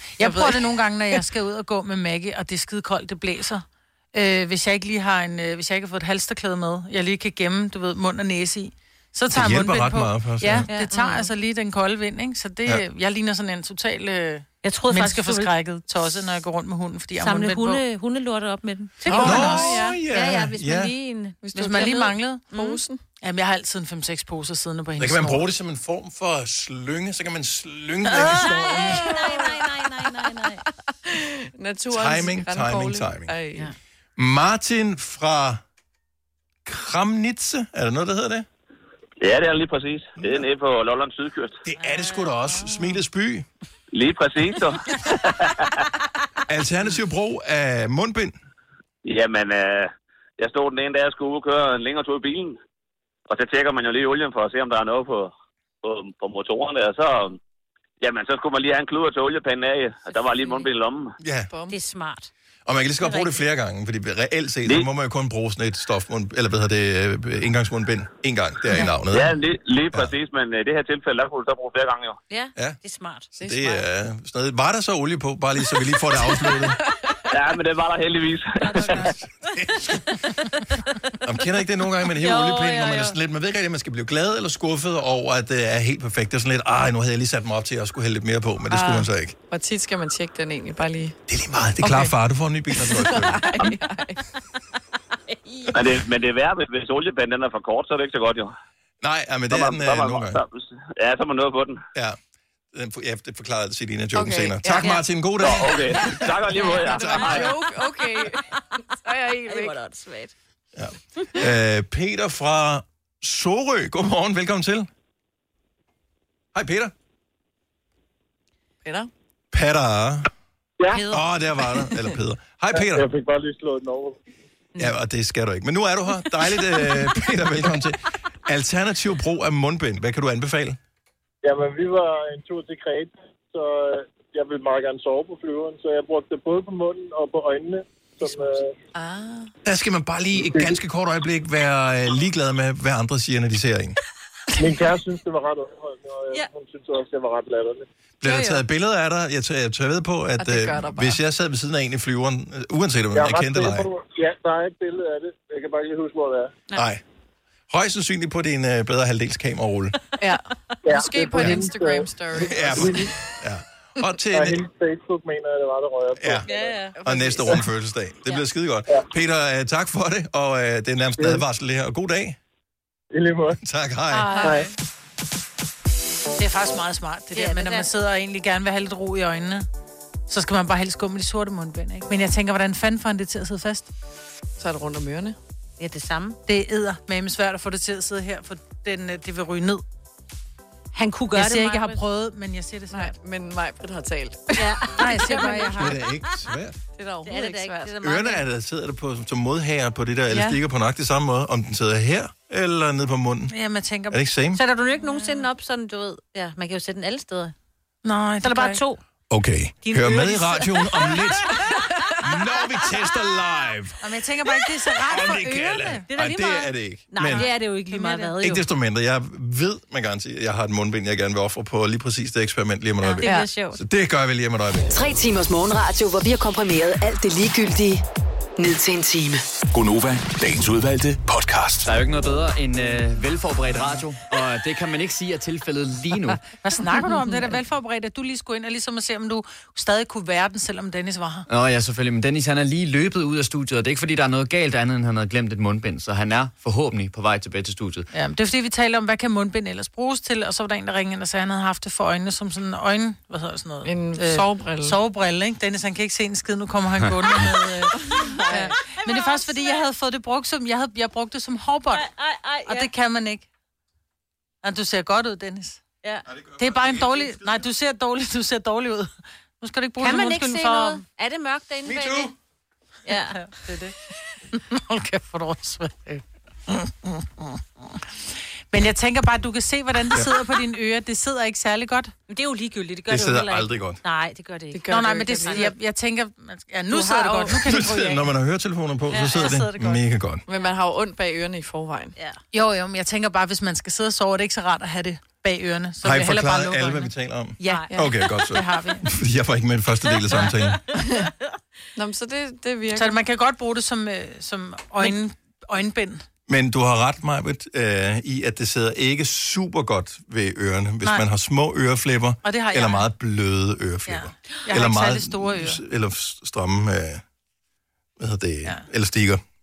jeg ved prøver det ikke. nogle gange, når jeg skal ud og gå med Maggie, og det er skide koldt, det blæser. Øh, hvis jeg ikke lige har en, øh, hvis jeg ikke har fået et halsterklæde med, jeg lige kan gemme, du ved, mund og næse i, Så tager jeg Det hjælper mundbind ret på. meget for os, ja, ja. det tager altså lige den kolde vind, ikke? Så det, Ja. ja. jeg ligner sådan en total øh, Jeg troede faktisk, du ville- menneskeforskrækket tosse, når jeg går rundt med hunden, fordi jeg har Samle mundbind på. hunde, hundelorte op med den. Det går man også. ja. Ja, ja, hvis man lige... En, Hvis, Hvis du man har lige dernede manglede. Posen. Jamen, jeg har altid en 5-6 poser siddende på Der hendes kan man snor. bruge det som en form for slynge, så kan man slynge den i snoren. Nej, nej, nej, nej, nej, nej. Naturens Timing, grandkogle. timing, timing. Ej. Ja. Martin fra Kramnitze, er der noget, der hedder det? Ja, det er lige præcis. Det er nede på Lollands sydkyst. Det er det sgu da også. Smilets by. Lige præcis, så. Alternativ brug af mundbind. Jamen, øh, jeg stod den ene dag, jeg skulle ud og køre en længere tur i bilen. Og så tjekker man jo lige olien for at se, om der er noget på, på, på motoren der. Og så, jamen, så skulle man lige have en kluder til oliepanden af, og der var lige et mundbind i lommen. Ja, Det er smart. og man kan lige så godt bruge det flere gange, fordi reelt set, så må man jo kun bruge sådan et stofmund, eller hvad hedder det, øh, indgangsmundbind en gang, det er i navnet. Ja, lige, lige præcis, men øh, i det her tilfælde, der kunne du så bruge flere gange jo. Ja, Ja. det er smart. Det er sådan noget. Var der så olie på, bare lige så vi lige får det afsluttet? Ja, men det var der heldigvis. Man kender ikke det nogle gange med det Jo, hele oliepind, jo, når man er jo. sådan lidt, man ved ikke rigtig, om man skal blive glad eller skuffet over, at det er helt perfekt. Det er sådan lidt, ej, nu havde jeg lige sat mig op til, at jeg skulle hælde lidt mere på, men det skulle Ah. man så ikke. Hvor tit skal man tjekke den egentlig? Bare lige... Det er lige meget. Det er klart, far, du får en ny bil, når du er men, det, men det er værre, hvis- hvis oliepanden den er for kort, så er det ikke så godt jo. Nej, ja, men Så det må- er den så øh, må- nogle gange. så- Ja, så er man noget på den. Ja. Den- Ja, det forklarede Selina Okay, joken senere. ja, Tak, ja. Martin. God dag. Nå, okay. Tak og lige måde, ja. Det var en joke, okay. Så er jeg helt væk. Det var da svært. Øh, Peter fra Sorø. Godmorgen. Velkommen til. Hej, Peter. Peter? Peter. Ja. Åh, oh, der var der. Eller Peter. Hej, Peter. Jeg fik bare lige slået den over. Mm. Ja, og det skal du ikke. Men nu er du her. Dejligt, øh, Peter. Velkommen til. Alternativ brug af mundbind. Hvad kan du anbefale? Jamen, vi var en tur til Kreta, så øh, jeg ville meget gerne sove på flyveren, så jeg brugte det både på munden og på øjnene. Som, øh, Der skal man bare lige et ganske kort øjeblik være øh, ligeglad med, hvad andre siger, når de ser en. min kæreste synes, det var ret underholdende, og øh, hun synes også, det var ret latterligt. Bliver der taget billeder af dig? Jeg tør, jeg tør ved på, at det gør der øh, bare. hvis jeg sad ved siden af en i flyveren, øh, uanset om Jeg jeg, er ret kendte eller sikker ej, på- Ja, der er et billede af det. Jeg kan bare ikke lige huske, hvor det er. Nej. Højst sandsynligt på din øh, bedre halvdels kamerarulle. Ja. Ja, Måske det er på en hende, Instagram øh, story. Ja. ja. Og til Og hendes Facebook mener jeg, det var det røger på. Ja. Ja, og næste runde fødselsdag. Det bliver skide godt. Peter, øh, tak for det, og øh, det er nærmest en advarsel det her. Og god dag. I lige måde. Tak, hej. Hej. Det er faktisk meget smart, det Ja, der. Ja, det men når der. man sidder og egentlig gerne vil have lidt ro i øjnene, så skal man bare helst gå med de sorte mundbind, ikke? Men jeg tænker, hvordan fanden får han det til at sidde fast? Så er det rundt om ørerne. Ja, det samme. Det æder med svært at få det til at sidde her, for den, øh, det vil ryge ned. Han kunne jeg siger ikke, jeg har prøvet, men jeg siger det svært. Nej, men Majbrit har talt. Ja. Nej, jeg siger bare, jeg Det er har. da ikke svært. Det er da overhovedet det er det ikke svært. Det er Ørerne er der, sidder der på, som modhager på det der Ja. elastikker på nok det samme måde, om den sidder her eller nede på munden. Jamen, jeg tænker... Er det ikke same? Sætter du den ikke nogensinde op sådan, du ved? Ja, man kan jo sætte den alle steder. Nej, Så er der bare to. Okay, Dine hør ører, med de i sidder- radioen om lidt, når vi tester live. Jamen, jeg tænker bare ikke, det er så rart for Om det kan ørerne. lade. Ej, det er det ikke. Nej, Men- det er det jo ikke lige meget hvad, jo. Ikke desto mindre. Jeg ved med garanti, at jeg har et mundbind, jeg gerne vil ofre på lige præcis det eksperiment lige om et øjeblik. det bliver sjovt. Så det gør vi lige om et øjeblik. Tre timers morgenradio, hvor vi har komprimeret alt det ligegyldige ned til en time. Gonova, dagens udvalgte podcast. Der er jo ikke noget bedre end øh, velforberedt radio, og det kan man ikke sige er tilfældet lige nu. Hvad snakker du om? Det er da velforberedt, at du lige skulle ind og ligesom at se, om du stadig kunne være den, selvom Dennis var her. Nå ja, selvfølgelig, men Dennis han er lige løbet ud af studiet, og det er ikke fordi, der er noget galt andet, end han havde glemt et mundbind, så han er forhåbentlig på vej tilbage til studiet. Ja, men det er fordi, vi taler om, hvad kan mundbind ellers bruges til, og så var der en, der ringede ind og sagde, at han havde haft det for øjnene som sådan en øjne... Hvad hedder sådan noget? Øh, En sovebrille. Sovebrille, ikke? Dennis, han kan ikke se en skid, nu kommer han gående med... Øh, ja. Men det er faktisk, fordi jeg havde fået det brugt som... Jeg, havde, jeg brugte det som hårbånd, og det kan man ikke. Ja, du ser godt ud, Dennis. Ja. Det er bare en dårlig... Nej, du ser dårlig, du ser dårlig ud. Nu skal du ikke bruge Kan det som man ikke se undskyldning for... noget? Er det mørkt derinde Me bagved? too. Ja. det er det. Hold kæft, hvor er du åndssvagt. Men jeg tænker bare, at du kan se, hvordan det Ja. sidder på dine ører. Det sidder ikke særlig godt. Men det er jo ligegyldigt. gør Det det jo sidder heller ikke. aldrig godt. Nej, det gør det ikke. Det gør Nå, nej, men det, Altså- jeg, jeg tænker... man skal- Ja, nu sidder det godt. Nu kan Nu det ryge sidder, af. når man har høretelefoner på, Ja, så sidder, så sidder det det godt. mega godt. Men man har jo ondt bag ørerne i forvejen. Ja. Jo, jo, men jeg tænker bare, hvis man skal sidde og sove, er det ikke så rart at have det bag ørerne. Så har vil I jeg hellere bare forklaret lukke alle, hvad øjnene. vi taler om? Ja. Okay, godt så. Det har vi. Fordi Jeg var ikke med i den første del af samtalen. Nå, men så det, det virker. Så man kan godt bruge det som, øh, som øjne, øjenbind. Men du har ret, Majbet, øh, i at det sidder ikke super godt ved ørerne, hvis Nej. man har små øreflipper, Og det har jeg. eller meget bløde øreflipper. Ja. Jeg har eller ikke særlig store ører. s- Eller s- stramme, øh, hvad hedder det, ja. eller stikker.